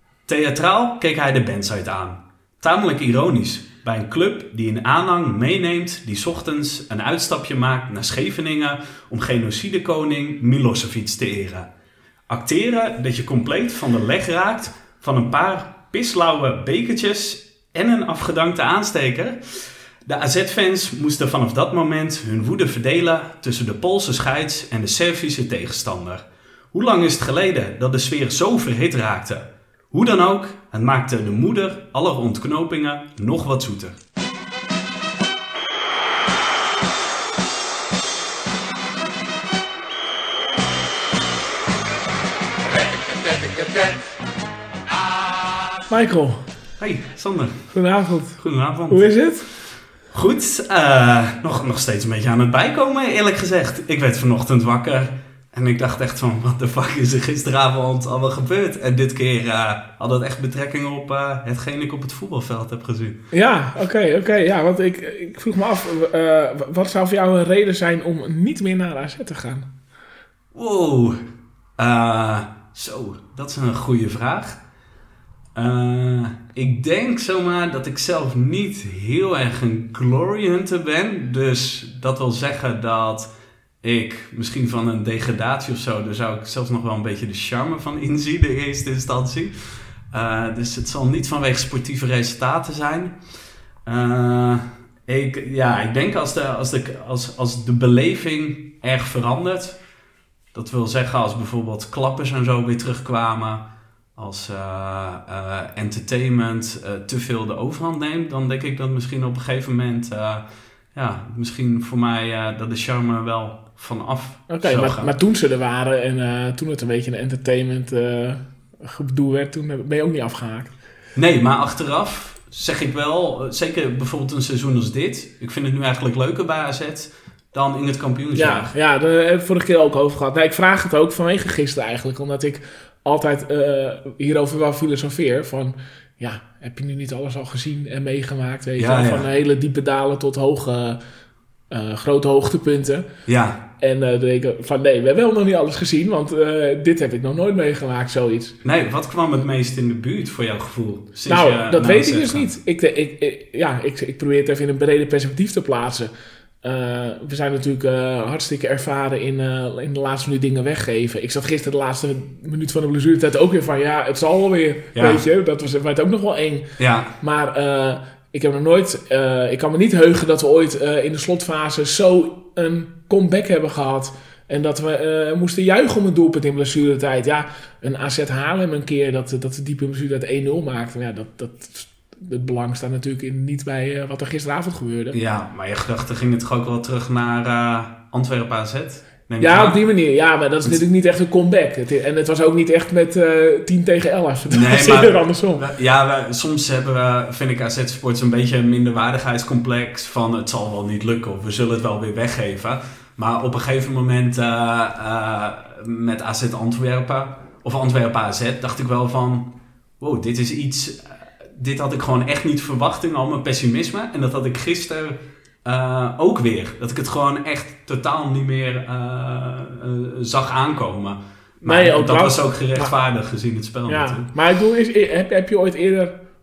Theatraal keek hij de bandsite aan. Tamelijk ironisch, bij een club die een aanhang meeneemt die ochtends een uitstapje maakt naar Scheveningen om genocidekoning Milosevic te eren. Acteren dat je compleet van de leg raakt van een paar pislauwe bekertjes en een afgedankte aansteker. De AZ-fans moesten vanaf dat moment hun woede verdelen tussen de Poolse scheids en de Servische tegenstander. Hoe lang is het geleden dat de sfeer zo verhit raakte? Hoe dan ook, het maakte de moeder aller ontknopingen nog wat zoeter. Michael, Hey, Sander. goedenavond. Goedenavond. Hoe is het? Goed, eh, nog, nog steeds een beetje aan het bijkomen, eerlijk gezegd. Ik werd vanochtend wakker en ik dacht echt van, wat de fuck is er gisteravond allemaal gebeurd? En dit keer eh, had het echt betrekking op uh, hetgeen ik op het voetbalveld heb gezien. Ja, oké, oké. ja, want ik, ik vroeg me af, uh, wat zou voor jou een reden zijn om niet meer naar AZ te gaan? Wow, uh, zo, dat is een goede vraag. Uh, ik denk zomaar dat ik zelf niet heel erg een glory hunter ben. Dus dat wil zeggen dat ik misschien van een degradatie of zo, daar zou ik zelfs nog wel een beetje de charme van inzien in eerste instantie. Uh, dus het zal niet vanwege sportieve resultaten zijn. Uh, ik, ja, ik denk als de, als, de, als, als de beleving erg verandert. Dat wil zeggen als bijvoorbeeld klappers en zo weer terugkwamen als uh, uh, entertainment uh, te veel de overhand neemt, dan denk ik dat misschien op een gegeven moment, ja, misschien voor mij dat de charme wel vanaf. Oké, okay, maar, maar, toen ze er waren en toen het een beetje een entertainment gedoe werd, toen ben je ook niet afgehaakt. Nee, maar achteraf zeg ik wel, zeker bijvoorbeeld een seizoen als dit, ik vind het nu eigenlijk leuker bij AZ dan in het kampioenschap. Ja, ja daar heb ik vorige keer ook over gehad. Nee, ik vraag het ook vanwege gisteren eigenlijk, omdat ik altijd uh, hierover wel filosofeer. Van ja, heb je nu niet alles al gezien en meegemaakt? Weet Ja, je? ja. Van hele diepe dalen tot hoge, uh, grote hoogtepunten. Ja, En uh, dan denk ik van nee, we hebben wel nog niet alles gezien, want uh, dit heb ik nog nooit meegemaakt, zoiets. nee, wat kwam het meest in de buurt voor jouw gevoel? Nou, dat weet ik dus niet. Ik, ik, ik, ja, ik, ik probeer het even in een brede perspectief te plaatsen. Uh, we zijn natuurlijk uh, hartstikke ervaren in, uh, in de laatste minuut dingen weggeven. Ik zat gisteren de laatste minuut van de blessuretijd ook weer van... ja, het zal wel weer, Ja. weet je. Dat was, werd ook nog wel eng. Ja, Maar ik heb nog nooit... ik kan me niet heugen dat we ooit in de slotfase zo een comeback hebben gehad. En dat we uh, moesten juichen om een doelpunt in blessuretijd. Ja, een AZ Haarlem een keer dat, dat de diepe blessuretijd 1-0 maakte. Ja, dat, dat, het belang staat natuurlijk in, niet bij uh, wat er gisteravond gebeurde. ja, maar je gedachten gingen toch ook wel terug naar uh, Antwerpen AZ? Ja, op die manier. Ja, maar dat is natuurlijk niet echt een comeback. Het, en het was ook niet echt met uh, 10 tegen 11. Het Nee, maar- andersom. Ja, soms hebben we, vind ik AZ Sports een beetje een minderwaardigheidscomplex van het zal wel niet lukken of we zullen het wel weer weggeven. Maar op een gegeven moment uh, uh, met AZ Antwerpen of Antwerpen AZ dacht ik wel van wow, dit is iets, dit had ik gewoon echt niet verwacht in al mijn pessimisme. En dat had ik gisteren uh, ook weer. Dat ik het gewoon echt totaal niet meer uh, uh, zag aankomen. Maar Nee, dat was ook gerechtvaardigd gezien het spel Ja, natuurlijk. maar ik bedoel, is, heb, heb je ooit eerder